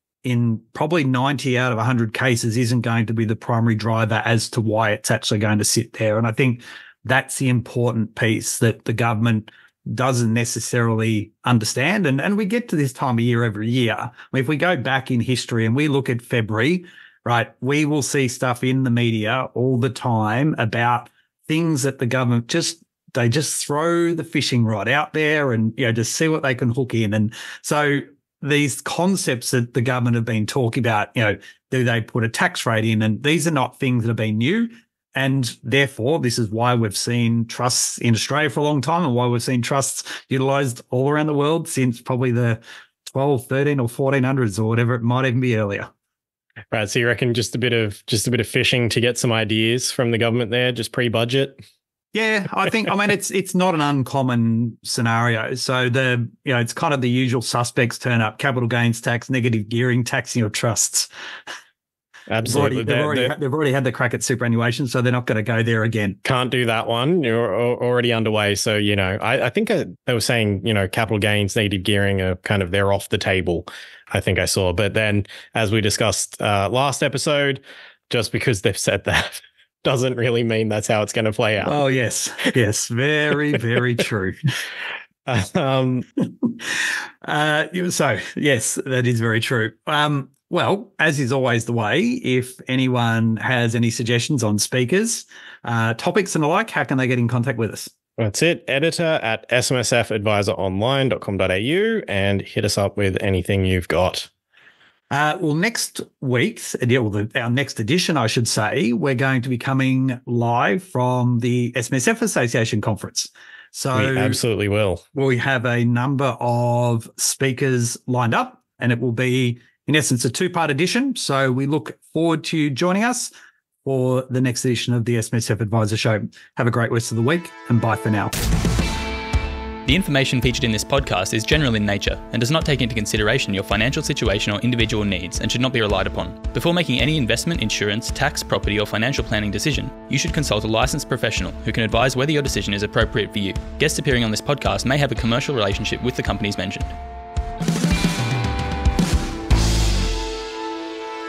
in probably 90 out of 100 cases isn't going to be the primary driver as to why it's actually going to sit there. And I think that's the important piece that the government doesn't necessarily understand. And, and we get to this time of year every year. I mean, if we go back in history and we look at February, right, we will see stuff in the media all the time about things that the government just they just throw the fishing rod out there and you know just see what they can hook in. And so these concepts that the government have been talking about you know do they put a tax rate in? And these are not things that have been new. And therefore, this is why we've seen trusts in Australia for a long time and why we've seen trusts utilized all around the world since probably the 12, 13 or 1400s or whatever it might even be earlier. Right. So you reckon just a bit of just a bit of fishing to get some ideas from the government there, just pre-budget? Yeah, I think I mean it's it's not an uncommon scenario. So the you know it's kind of the usual suspects turn up: capital gains tax, negative gearing, taxing of trusts. Absolutely. They've already, they've, already, had, they've already had the crack at superannuation, so they're not going to go there again. Can't do that one. You're already underway. So, you know, I, I think uh, they were saying, you know, capital gains, negative gearing are kind of, they're off the table. I think I saw. But then, as we discussed uh, last episode, just because they've said that doesn't really mean that's how it's going to play out. Oh, yes. Yes. Very, very true. um, uh, so yes, that is very true. Um, well, as is always the way, if anyone has any suggestions on speakers, uh, topics and the like, how can they get in contact with us? That's it. Editor at smsfadvisoronline.com.au and hit us up with anything you've got. Uh, well, next week's, well, our next edition, I should say, we're going to be coming live from the SMSF Association conference. So we absolutely will. We have a number of speakers lined up, and it will be in essence, a two part edition. So we look forward to you joining us for the next edition of the SMSF Adviser Show. Have a great rest of the week and bye for now. The information featured in this podcast is general in nature and does not take into consideration your financial situation or individual needs and should not be relied upon. Before making any investment, insurance, tax, property, or financial planning decision, you should consult a licensed professional who can advise whether your decision is appropriate for you. Guests appearing on this podcast may have a commercial relationship with the companies mentioned.